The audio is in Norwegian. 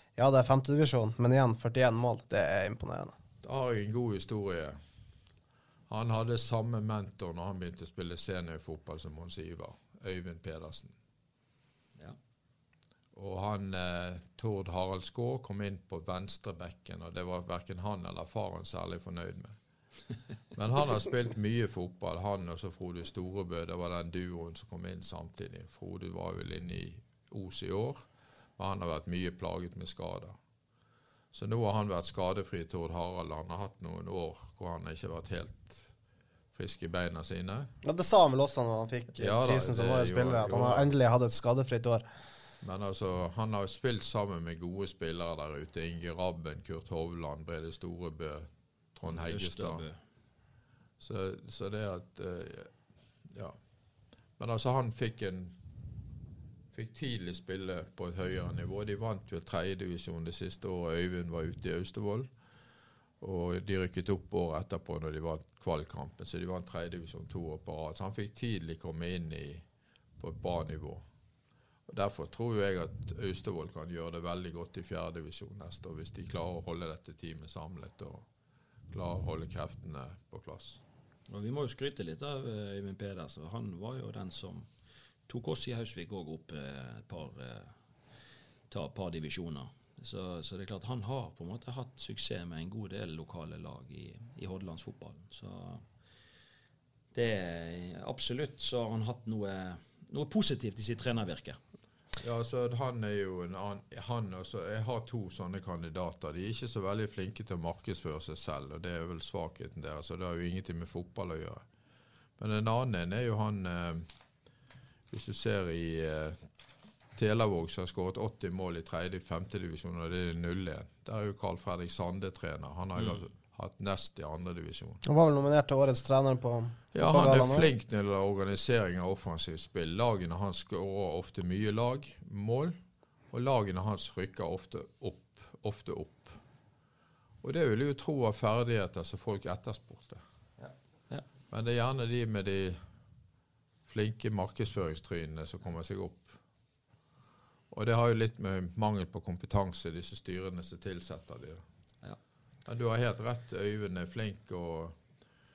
Ja, det er femtedivisjon, men igjen 41 mål. Det er imponerende. Det har en god historie. Han hadde samme mentor når han begynte å spille seniorfotball som Mons Ivar. Øyvind Pedersen. Ja. Og han, eh, Tord Harald Skaar kom inn på venstrebekken, og det var verken han eller faren særlig fornøyd med. Men han har spilt mye fotball, han og så Frode Storebø. Det var den duoen som kom inn samtidig. Frode var vel inne i Os i år, og han har vært mye plaget med skader. Så nå har han vært skadefri, Tord Harald. Han har hatt noen år hvor han ikke har vært helt frisk i beina sine. Ja, Det sa han vel også når han fikk ja, prisen som årets spiller, at han har endelig hatt et skadefritt år. Men altså, han har spilt sammen med gode spillere der ute. Inge Rabben, Kurt Hovland, Brede Storebø, Trond Heggestad. Så, så, det at uh, Ja. Men altså, han fikk en Fikk tidlig spille på et høyere nivå. De vant jo tredjedivisjon det siste året Øyvind var ute i Austevoll. Og de rykket opp året etterpå når de vant kvalikkampen, så de vant tredjedivisjon to år på rad. Så han fikk tidlig komme inn i, på et bra nivå. Og Derfor tror jeg at Austevoll kan gjøre det veldig godt i fjerdedivisjon neste år, hvis de klarer å holde dette teamet samlet og klarer å holde kreftene på plass. Og Vi må jo skryte litt av eh, Øyvind Pedersen. Han var jo den som tok oss i Hausvik òg opp eh, et par, eh, par divisjoner. Så, så, det er klart han har på en måte hatt suksess med en god del lokale lag i, i Hordalandsfotballen. Så det er absolutt så har han hatt noe, noe positivt i sitt trenervirke. Ja, så Han er jo en annen han også, Jeg har to sånne kandidater. De er ikke så veldig flinke til å markedsføre seg selv, og det er vel svakheten deres. Så det har jo ingenting med fotball å gjøre. Men en annen er jo han eh, Hvis du ser i eh, Telavåg som har skåret 80 mål i tredje, femtedivisjon, og det er 0-1. Der er jo Carl Fredrik Sande trener. Han har jo mm. hatt nest i andredivisjon. Han var vel nominert til årets trener på Ja, han er flink når det gjelder organisering av offensivt spill. Lagene hans skårer ofte mye lag, mål, og lagene hans rykker ofte opp. Ofte opp. Og det vil jo tro av ferdigheter som folk etterspurte. Ja. Ja. Men det er gjerne de med de flinke markedsføringstrynene som kommer seg opp. Og det har jo litt med mangel på kompetanse, disse styrene som tilsetter de. Ja. Men du har helt rett. Øyvind er flink og